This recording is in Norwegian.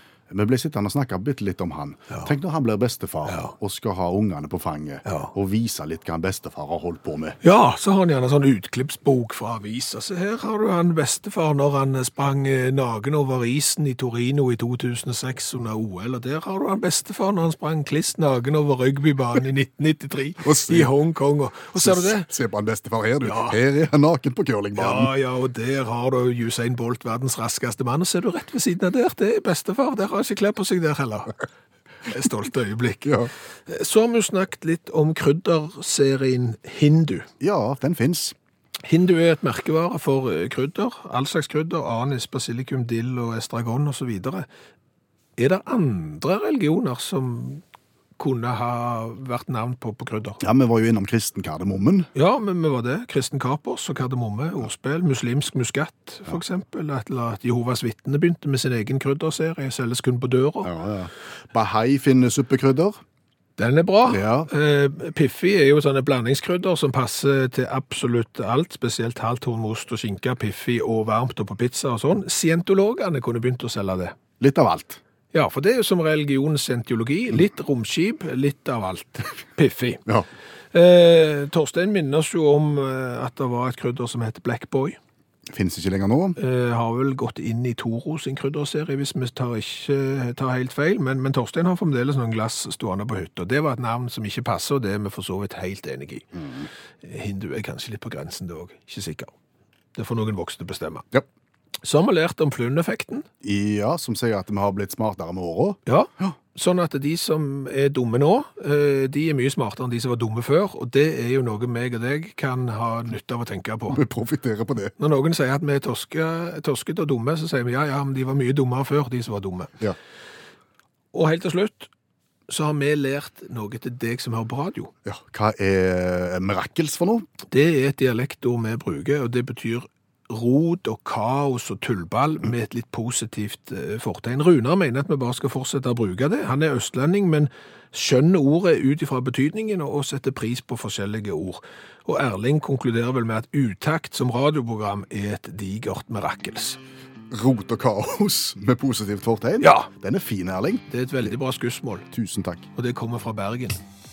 Vi ble sittende og snakke bitte litt om han. Tenk når han blir bestefar Ja. og skal ha ungene på fanget Ja. og vise litt hva han bestefar har holdt på med. Ja, så har han gjerne sånn utklippsbok fra aviser. Så her har du han bestefar når han sprang eh, naken over isen i Torino i 2006 under OL. Og der har du han bestefar når han sprang kliss naken over rugbybanen i 1993 Og se- i Hongkong. Og, og ser du det? Se på han bestefar her, du. Ja. Her er han naken på curlingbanen. Ja, ja, og der har du Usain Bolt, verdens raskeste mann. Og ser du rett ved siden av der, det er bestefar. Der har han ikke klær på seg der heller. Det er Stolte øyeblikk. Ja. Så har vi jo snakket litt om krydderserien Hindu. ja, den fins. Hindu er et merkevare for eh, krydder, all slags krydder, anis, basilikum, dill og estragon osv. Er det andre religioner som kunne ha vært navn på, på krydder? Ja, vi var jo innom kristenkardemommen. Ja, men vi var det. Kristen kapers og kardemomme, ordspill, muslimsk muskat for eksempel. At, eller at Jehovas vitne begynte med sin egen krydderserie, selges kun på døra. Ja, ja. Bahai finner suppekrydder. Den er bra. Ja. Eh, Piffi er jo sånne blandingskrydder som passer til absolutt alt, spesielt halvtorn med ost og skinke, piffi og varmt og på pizza og sånn. Scientologene kunne begynt å selge det. Litt av alt. Ja, for det er jo som religionens scientologi. Litt romskip, litt av alt. Piffi. Ja. Eh, Torstein minner oss jo om eh, at det var et krydder som heter Black Boy. Fins ikke lenger nå. eh, har vel gått inn i Toro sin krydderserie, hvis vi tar, ikke, tar helt feil. Men, men Torstein har fremdeles noen glass stående på hytta. Det var et navn som ikke passer, og det er vi for så vidt helt enig i. Eh, Hindu er kanskje litt på grensen, det òg. Ikke sikker. Det får noen voksne bestemme. Ja. Så har vi lært om flundeffekten. ja, som sier at vi har blitt smartere med åra. Ja. Ja. Sånn at de som er dumme nå, eh, de er mye smartere enn de som var dumme før. Og det er jo noe meg og deg kan ha nytte av å tenke på. Vi profitterer på det. Når noen sier at vi er torske, torsket og dumme, så sier vi ja, ja, men de var mye dummere før, de som var dumme. Ja. Og helt til slutt så har vi lært noe til deg som hører på radio. ja. Hva er mirakels for noe? Det er et dialektord vi bruker, og det betyr rot og kaos og tullball med et litt positivt eh, fortegn. Runar mener at vi bare skal fortsette å bruke det. Han er østlending, men skjønner ordet ut ifra betydningen og og setter pris på forskjellige ord. Og Erling konkluderer vel med at utakt som radioprogram er et digert mirakels. Rot og kaos med positivt fortegn? Ja. Den er fin, Erling. Det er et veldig bra skussmål, Tusen takk. og det kommer fra Bergen.